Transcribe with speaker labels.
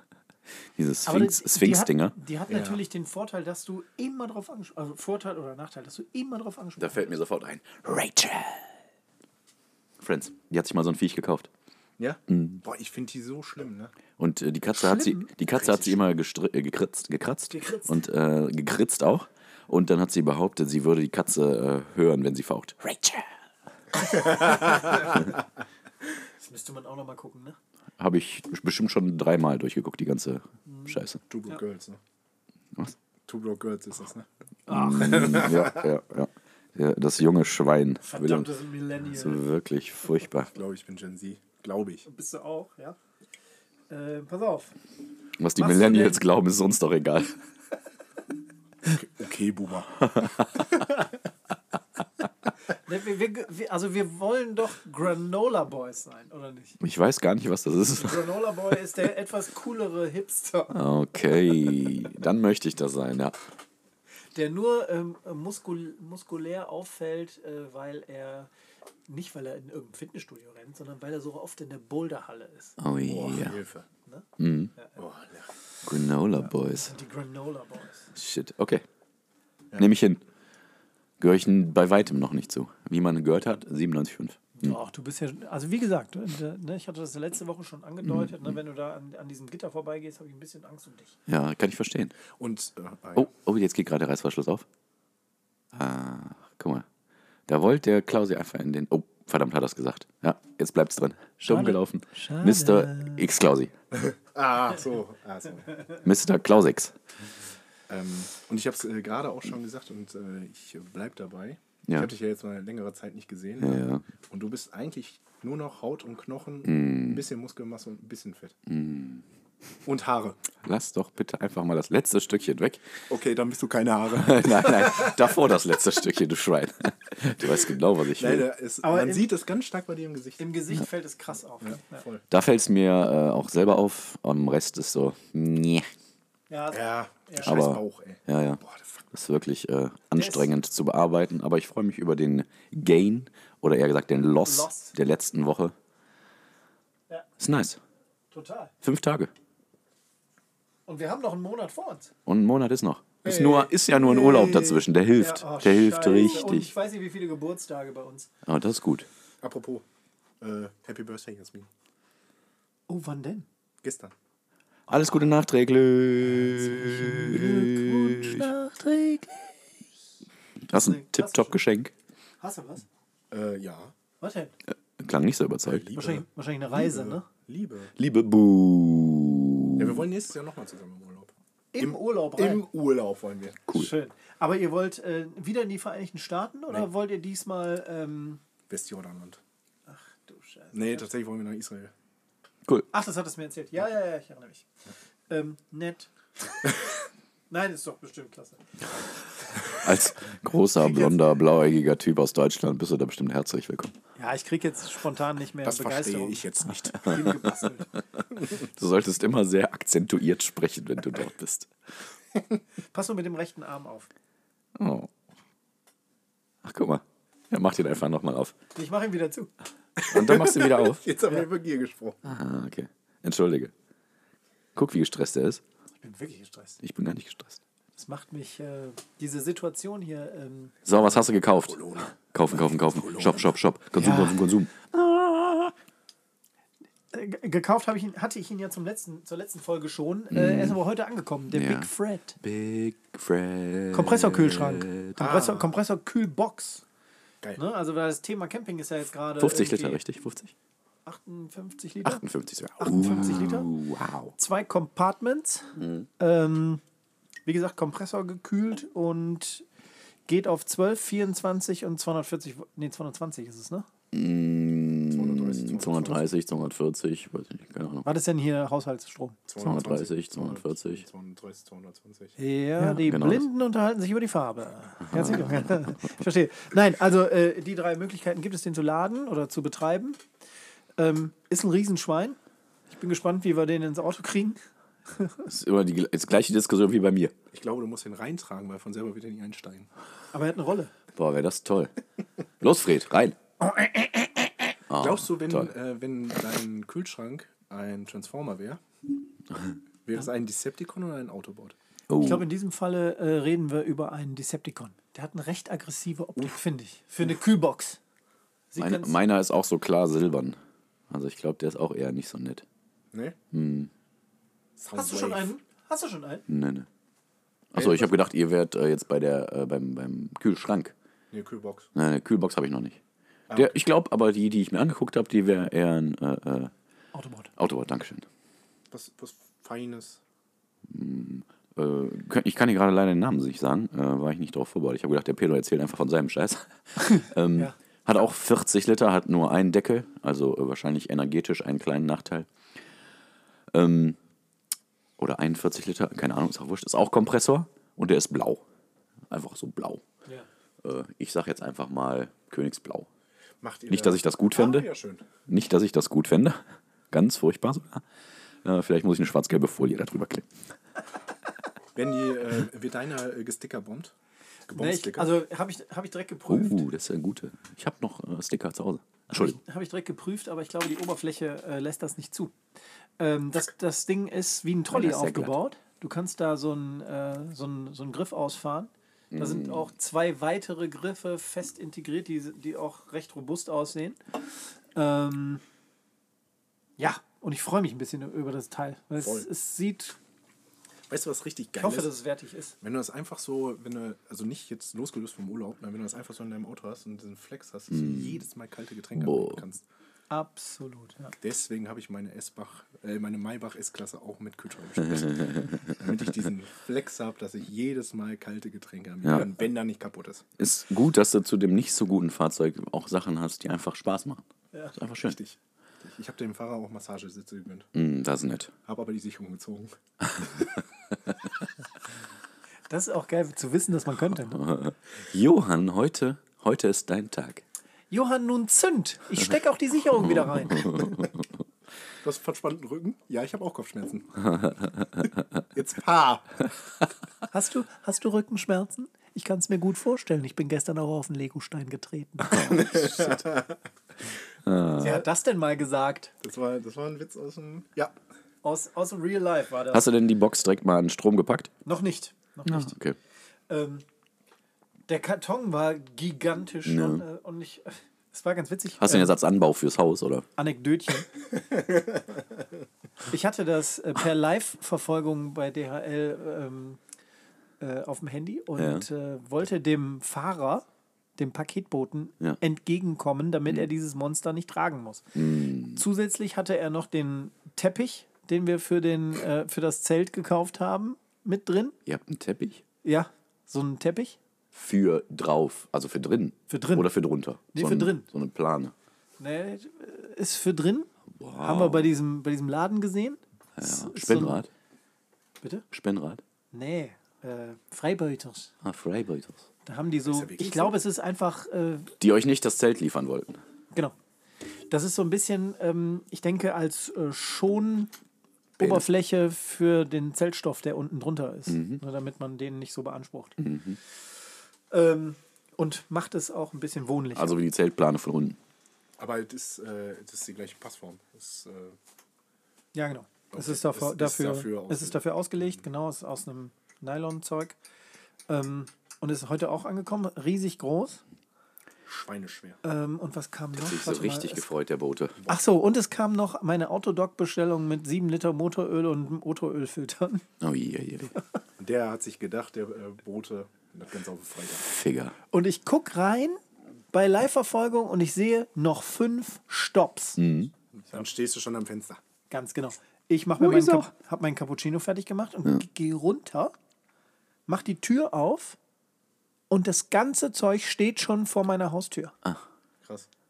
Speaker 1: Dieses
Speaker 2: Aber
Speaker 1: Sphinx-
Speaker 2: das-
Speaker 1: Sphinx-Dinger.
Speaker 2: Die hat, die hat
Speaker 3: Ja.
Speaker 2: natürlich den Vorteil, dass du immer drauf angesprochen also Vorteil oder Nachteil, dass du immer drauf angesprochen
Speaker 1: Da fällt mir sofort ein. Rachel. Friends, die hat sich mal so ein Viech gekauft.
Speaker 3: Ja? Boah, ich finde die so schlimm, ne?
Speaker 1: Und äh, die Katze hat sie, die Katze hat sie immer gestri- äh, gekritzt, gekratzt
Speaker 2: Gekritzt.
Speaker 1: und äh, gekritzt auch. Und dann hat sie behauptet, sie würde die Katze äh, hören, wenn sie faucht. Rachel.
Speaker 2: Das müsste man auch nochmal gucken, ne?
Speaker 1: Habe ich bestimmt schon dreimal durchgeguckt, die ganze Scheiße.
Speaker 3: Two Broke Girls, ne?
Speaker 1: Was?
Speaker 3: Two Broke Girls ist das, ne?
Speaker 1: Ja, Mm, ja, ja. ja. Das junge Schwein.
Speaker 2: Verdammtes
Speaker 1: Das
Speaker 2: Millennial.
Speaker 1: ist wirklich furchtbar.
Speaker 3: Glaube ich, bin Gen Z. Glaube ich.
Speaker 2: Bist du auch, ja? Äh, pass auf.
Speaker 1: Was die
Speaker 2: Machst du
Speaker 1: Millennials
Speaker 2: denn-
Speaker 1: glauben, ist uns doch egal.
Speaker 3: Okay, Boomer.
Speaker 2: Ne, Wir, wir, wir, also wir wollen doch Granola Boys sein, oder nicht?
Speaker 1: Ich weiß gar nicht, was das ist.
Speaker 2: Granola Boy ist der etwas coolere Hipster.
Speaker 1: Okay, dann möchte ich das sein, ja.
Speaker 2: der nur ähm, muskul muskulär auffällt, äh, weil er nicht, weil er in irgendein Fitnessstudio rennt, sondern weil er so oft in der Boulderhalle ist.
Speaker 1: Oh
Speaker 3: Boah,
Speaker 1: ja.
Speaker 3: Hilfe.
Speaker 2: Ne?
Speaker 3: Boah, ne.
Speaker 1: Granola Boys.
Speaker 2: Die Granola Boys.
Speaker 1: Shit, okay. Nehme ich hin. Gehöre ich n- bei weitem noch nicht zu. Wie man gehört hat, 97,5.
Speaker 2: Ach, du bist ja, also wie gesagt, äh, ne, ich hatte das letzte Woche schon angedeutet,
Speaker 1: Mhm.
Speaker 2: ne, wenn du da an, an diesem Gitter vorbeigehst, habe ich ein bisschen Angst um dich.
Speaker 1: Ja, kann ich verstehen.
Speaker 3: Und äh, ah, ja.
Speaker 1: Oh, oh, jetzt geht gerade der Reißverschluss auf. Ah, guck mal. Da wollte der Klausi einfach in den. Oh, verdammt, hat er es gesagt. Ja, jetzt bleibt's drin. Dumm gelaufen.
Speaker 2: Schade.
Speaker 1: Mr. X Klausi.
Speaker 3: Ah, so. Ah, so.
Speaker 1: Mr. Klausix.
Speaker 3: ähm, und ich habe es äh, gerade auch schon gesagt und äh, ich äh, bleib dabei.
Speaker 1: Ja.
Speaker 3: Ich habe dich ja jetzt mal längere Zeit nicht gesehen. ne?
Speaker 1: ja.
Speaker 3: Und du bist eigentlich nur noch Haut und Knochen, ein bisschen Muskelmasse und ein bisschen Fett. Und Haare.
Speaker 1: Lass doch bitte einfach mal das letzte Stückchen weg.
Speaker 3: Okay, dann bist du keine Haare.
Speaker 1: nein, nein, davor das letzte Stückchen, du Schwein. Du weißt genau, was ich will.
Speaker 3: Nein, da ist,
Speaker 2: Aber
Speaker 3: man
Speaker 2: im-
Speaker 3: sieht es ganz stark bei dir im Gesicht.
Speaker 2: Im Gesicht fällt es krass auf. Ja, ja.
Speaker 3: Voll.
Speaker 1: Da fällt es mir äh, auch selber auf. Am Rest ist so, nee.
Speaker 2: also
Speaker 3: Ja, der scheiß
Speaker 1: Aber-
Speaker 3: Bauch, ey.
Speaker 1: Ja, ja.
Speaker 3: Boah, der fuck.
Speaker 1: Ist wirklich äh, anstrengend zu bearbeiten. Aber ich freue mich über den Gain oder eher gesagt den Loss,
Speaker 2: Loss.
Speaker 1: der letzten Woche.
Speaker 2: Ja.
Speaker 1: Ist nice.
Speaker 2: total.
Speaker 1: Fünf Tage.
Speaker 2: Und wir haben noch einen Monat vor uns.
Speaker 1: Und ein Monat ist noch. Ist, nur, ist ja nur ein Urlaub dazwischen. Der hilft.
Speaker 2: Ja, oh,
Speaker 1: der hilft
Speaker 2: Scheiße. Und ich
Speaker 1: richtig.
Speaker 2: weiß nicht, wie viele Geburtstage bei uns.
Speaker 1: Oh, das ist gut.
Speaker 3: Apropos, äh, Happy Birthday, Jasmin.
Speaker 2: Oh, wann denn?
Speaker 3: Gestern.
Speaker 1: Alles Gute nachträglich.
Speaker 2: Nachträglich.
Speaker 1: Das ist ein
Speaker 2: Klassische-
Speaker 1: Tipptopp-Geschenk.
Speaker 2: Hast du was?
Speaker 3: Äh, ja.
Speaker 2: Was denn?
Speaker 1: Klang nicht so überzeugt.
Speaker 2: Wahrscheinlich, wahrscheinlich eine Reise,
Speaker 1: Äh.
Speaker 2: ne?
Speaker 3: Liebe.
Speaker 1: Liebe Bu.
Speaker 3: Ja, wir wollen nächstes Jahr nochmal zusammen im Urlaub.
Speaker 2: Im, Urlaub rein.
Speaker 3: Im Urlaub wollen wir.
Speaker 1: Cool.
Speaker 2: Schön. Aber ihr wollt äh, wieder in die Vereinigten Staaten oder wollt ihr diesmal. Ähm,
Speaker 3: Westjordanland.
Speaker 2: ach du Scheiße.
Speaker 3: Nee, tatsächlich wollen wir nach Israel.
Speaker 1: Cool.
Speaker 2: Ach, das hat es mir erzählt. Ja, ja, ja, ich erinnere mich. Ähm, nett. Nein, ist doch bestimmt klasse.
Speaker 1: Als großer, blonder, blauäugiger Typ aus Deutschland bist du da bestimmt herzlich willkommen.
Speaker 2: Ja, ich kriege jetzt spontan nicht mehr
Speaker 3: Das verstehe
Speaker 2: Begeisterung.
Speaker 3: ich jetzt nicht.
Speaker 2: Hingebastelt.
Speaker 1: Du solltest immer sehr akzentuiert sprechen, wenn du dort bist.
Speaker 2: Pass nur mit dem rechten Arm auf.
Speaker 1: Oh. Ach, guck mal. Ja, mach den einfach nochmal auf.
Speaker 2: Ich mache ihn wieder zu.
Speaker 1: Und dann machst du ihn wieder auf.
Speaker 3: Jetzt haben wir über Gier gesprochen.
Speaker 1: Ah, okay. Entschuldige. Guck, wie gestresst er ist.
Speaker 2: Ich bin wirklich gestresst.
Speaker 1: Ich bin gar nicht gestresst.
Speaker 2: Das macht mich, äh, diese Situation hier, ähm,
Speaker 1: So, was hast du gekauft? Kaufen, kaufen, kaufen. Shop, shop, shop. Konsum,
Speaker 2: Ja.
Speaker 1: Konsum, Konsum.
Speaker 2: äh, ge- gekauft habe ich ihn, hatte ich ihn ja zum letzten, zur letzten Folge schon. Äh, er ist aber heute angekommen, der
Speaker 1: Ja.
Speaker 2: Big Fred.
Speaker 1: Big Fred.
Speaker 2: Kompressorkühlschrank. Kompressor, Kompressorkühlbox.
Speaker 3: Geil.
Speaker 2: Äh, Ne? Also weil das Thema Camping ist ja jetzt gerade.
Speaker 1: 50 Liter,
Speaker 2: irgendwie
Speaker 1: richtig? 50?
Speaker 2: 58 Liter.
Speaker 1: 58 sogar. Uh,
Speaker 2: 58 Liter.
Speaker 1: Wow.
Speaker 2: Zwei Compartments.
Speaker 1: Mhm.
Speaker 2: Ähm, wie gesagt, Kompressor gekühlt und geht auf 12, 24 und 240. Vo- Nee, 220 ist es, ne?
Speaker 1: Hm,
Speaker 3: 230,
Speaker 1: 230, 240, weiß ich nicht, keine Ahnung.
Speaker 2: War das denn hier Haushaltsstrom?
Speaker 1: 230, 240.
Speaker 3: 230, 220.
Speaker 2: Ja,
Speaker 1: die
Speaker 2: die
Speaker 1: genau Blinden
Speaker 2: Blinden unterhalten sich über die Farbe. Herzlich willkommen. ich verstehe. Nein, also äh, die drei Möglichkeiten gibt es, den zu laden oder zu betreiben. Ähm, ist ein Riesenschwein. Ich bin gespannt, wie wir den ins Auto kriegen.
Speaker 1: Das ist immer die gl- ist gleiche Diskussion wie bei mir.
Speaker 3: Ich glaube, du musst ihn reintragen, weil von selber wird er nicht einsteigen.
Speaker 2: Aber er hat eine Rolle.
Speaker 1: Boah, wäre das toll. Los, Fred, rein.
Speaker 3: Glaubst du, wenn,
Speaker 1: toll.
Speaker 3: äh, wenn dein Kühlschrank ein Transformer wäre, wäre es ein Decepticon oder ein Autobot?
Speaker 1: Oh.
Speaker 2: Ich glaube, in diesem Falle äh, reden wir über einen Decepticon. Der hat eine recht aggressive Optik, finde ich. Für eine Kühlbox. Sie
Speaker 1: Meine,
Speaker 2: können's-
Speaker 1: meiner ist auch so klar silbern. Also ich glaube, der ist auch eher nicht so nett.
Speaker 3: Ne?
Speaker 1: Hm.
Speaker 2: hast du schon einen? Hast du schon einen?
Speaker 1: Nee, nee. Achso, ich habe gedacht, ihr wärt äh, jetzt bei der, äh, beim, beim Kühlschrank.
Speaker 3: Ne, Kühlbox.
Speaker 1: Nein, nee, Kühlbox habe ich noch nicht.
Speaker 2: Ah,
Speaker 1: Der, ich glaube aber, die, die ich mir angeguckt habe, die wäre eher ein äh, äh,
Speaker 2: Autobot.
Speaker 1: Autobot, Dankeschön.
Speaker 3: Was, was Feines.
Speaker 1: Äh, könnt- ich kann dir gerade leider den Namen nicht sagen, äh, war ich nicht drauf vorbereitet. Ich habe gedacht, der Pedro erzählt einfach von seinem Scheiß. ähm,
Speaker 2: Ja.
Speaker 1: Hat auch 40 Liter, hat nur einen Deckel, also äh, wahrscheinlich energetisch einen kleinen Nachteil. Ähm, oder 41 Liter, keine Ahnung, ist auch wurscht. Ist auch Kompressor und der ist blau. Einfach so blau.
Speaker 2: Ja.
Speaker 1: Äh, ich sage jetzt einfach mal Königsblau.
Speaker 3: Macht ihr
Speaker 1: Nicht, dass ich das gut fände.
Speaker 3: Ah, ja, schön.
Speaker 1: Nicht, dass ich das gut fände. Ganz furchtbar sogar. Äh, vielleicht muss ich eine schwarz-gelbe Folie darüber kleben.
Speaker 3: Wenn die, äh, wird deiner äh, gestickerbombt?
Speaker 2: Ne, ich,
Speaker 3: Gebumsticker.
Speaker 2: also habe ich, hab ich direkt geprüft.
Speaker 1: Uh, das ist ein guter. Ich habe noch äh, Sticker zu Hause. Entschuldigung.
Speaker 2: Habe ich direkt geprüft, aber ich glaube, die Oberfläche äh, lässt das nicht zu. Ähm, das, das Ding ist wie ein Trolley
Speaker 1: Ja, das ist ja glatt.
Speaker 2: aufgebaut. Du kannst da so einen äh, so einen- so einen Griff ausfahren. Da
Speaker 1: Mm.
Speaker 2: sind auch zwei weitere Griffe fest integriert, die, die auch recht robust aussehen. Ähm, ja, und ich freue mich ein bisschen über das Teil. Weil es,
Speaker 3: Voll.
Speaker 2: es sieht,
Speaker 3: Weißt du, was richtig geil
Speaker 2: ich hoffe,
Speaker 3: ist?
Speaker 2: dass es wertig ist.
Speaker 3: Wenn du das einfach so, wenn du, also nicht jetzt losgelöst vom Urlaub, sondern wenn du das einfach so in deinem Auto hast und diesen Flex hast, dass du jedes Mal kalte Getränke
Speaker 1: Hm. Boah.
Speaker 3: abnehmen kannst.
Speaker 2: Absolut. Ja.
Speaker 3: Deswegen habe ich meine Essbach, äh, meine Maybach S-Klasse auch mit Kühlschrank bestellt. damit ich diesen Flex habe, dass ich jedes Mal kalte Getränke habe,
Speaker 1: Ja.
Speaker 3: wenn der nicht kaputt ist.
Speaker 1: Ist gut, dass du zu dem nicht so guten Fahrzeug auch Sachen hast, die einfach Spaß machen. Ja. Ist einfach schön.
Speaker 3: Richtig. Ich habe dem Fahrer auch Massagesitze gegönnt,
Speaker 1: Mm, das ist nett.
Speaker 3: habe aber die Sicherung gezogen.
Speaker 2: Das ist auch geil zu wissen, dass man könnte. ne?
Speaker 1: Johann, heute, heute ist dein Tag.
Speaker 2: Johann, nun zünd! Ich stecke auch die Sicherung wieder rein.
Speaker 3: Du hast verspannten Rücken? Ja, ich habe auch Kopfschmerzen. Jetzt paar.
Speaker 2: Hast du, hast du Rückenschmerzen? Ich kann es mir gut vorstellen. Ich bin gestern auch auf einen Legostein getreten. Wer hat das denn mal gesagt?
Speaker 3: Das war, das war ein Witz aus dem. Ja.
Speaker 2: Aus, aus dem Real Life war das.
Speaker 1: Hast du denn die Box direkt mal an den Strom gepackt?
Speaker 2: noch nicht. Noch nicht.
Speaker 1: Okay.
Speaker 2: Ähm, der Karton war gigantisch und, äh, und ich. Es war ganz witzig.
Speaker 1: Hast du den
Speaker 2: Ähm,
Speaker 1: Ersatz Anbau fürs Haus, oder?
Speaker 2: Anekdötchen. ich hatte das äh, per Live-Verfolgung bei DHL ähm, äh, auf dem Handy und äh, wollte dem Fahrer, dem Paketboten,
Speaker 1: Ja. Mhm.
Speaker 2: entgegenkommen, damit er dieses Monster nicht tragen muss. Zusätzlich hatte er noch den Teppich, den wir für, den, äh, für das Zelt gekauft haben, mit drin.
Speaker 1: Ihr habt einen Teppich?
Speaker 2: Ja, so einen Teppich.
Speaker 1: Für drauf, also für drin.
Speaker 2: Für drin.
Speaker 1: Oder für drunter.
Speaker 2: Nee,
Speaker 1: so
Speaker 2: für
Speaker 1: ein-
Speaker 2: drin.
Speaker 1: So eine Plane.
Speaker 2: Ne, ist für drin. Haben wir bei diesem, bei diesem Laden gesehen.
Speaker 1: Ja.
Speaker 2: Ist- ist so ein-
Speaker 1: Spinnrad.
Speaker 2: bitte?
Speaker 1: Spinnrad.
Speaker 2: Nee, äh, Freibeuters.
Speaker 1: Ah, Freibeuters.
Speaker 2: Da haben die so,
Speaker 3: wirklich
Speaker 2: ich glaube, es ist einfach, äh,
Speaker 1: Die euch nicht das Zelt liefern wollten.
Speaker 2: genau. Das ist so ein bisschen, ähm, ich denke, als äh, schon Oberfläche für den Zeltstoff, der unten drunter ist, ne, damit man den nicht so beansprucht. Ähm, und macht es auch ein bisschen wohnlich.
Speaker 1: Also wie die Zeltplane von unten.
Speaker 3: Aber das, äh, das ist die gleiche Passform. Das, äh,
Speaker 2: ja, genau. es
Speaker 3: Okay,
Speaker 2: ist dafür,
Speaker 3: es ist
Speaker 2: dafür,
Speaker 3: dafür
Speaker 2: es ist dafür ausgelegt, genau, es ist aus einem Nylonzeug. Ähm, und ist heute auch angekommen, riesig groß.
Speaker 3: schweineschwer.
Speaker 2: Ähm, und was kam noch?
Speaker 1: Sich so
Speaker 2: Warte mal,
Speaker 1: richtig
Speaker 2: es
Speaker 1: gefreut, der Bote.
Speaker 2: Ach so, und es kam noch meine Autodoc-Bestellung mit 7 Liter Motoröl und einem Motorölfiltern.
Speaker 1: Oh je, je.
Speaker 3: Und der hat sich gedacht, der äh, Bote, das Ganze auf den Freitag.
Speaker 1: Figger.
Speaker 2: Und ich gucke rein bei Live-Verfolgung und ich sehe noch fünf Stops.
Speaker 3: Dann stehst du schon am Fenster.
Speaker 2: Ganz genau. Ich mach mir meinen, Kap hab meinen Cappuccino fertig gemacht und gehe runter, mach die Tür auf und das ganze Zeug steht schon vor meiner Haustür.
Speaker 3: Krass.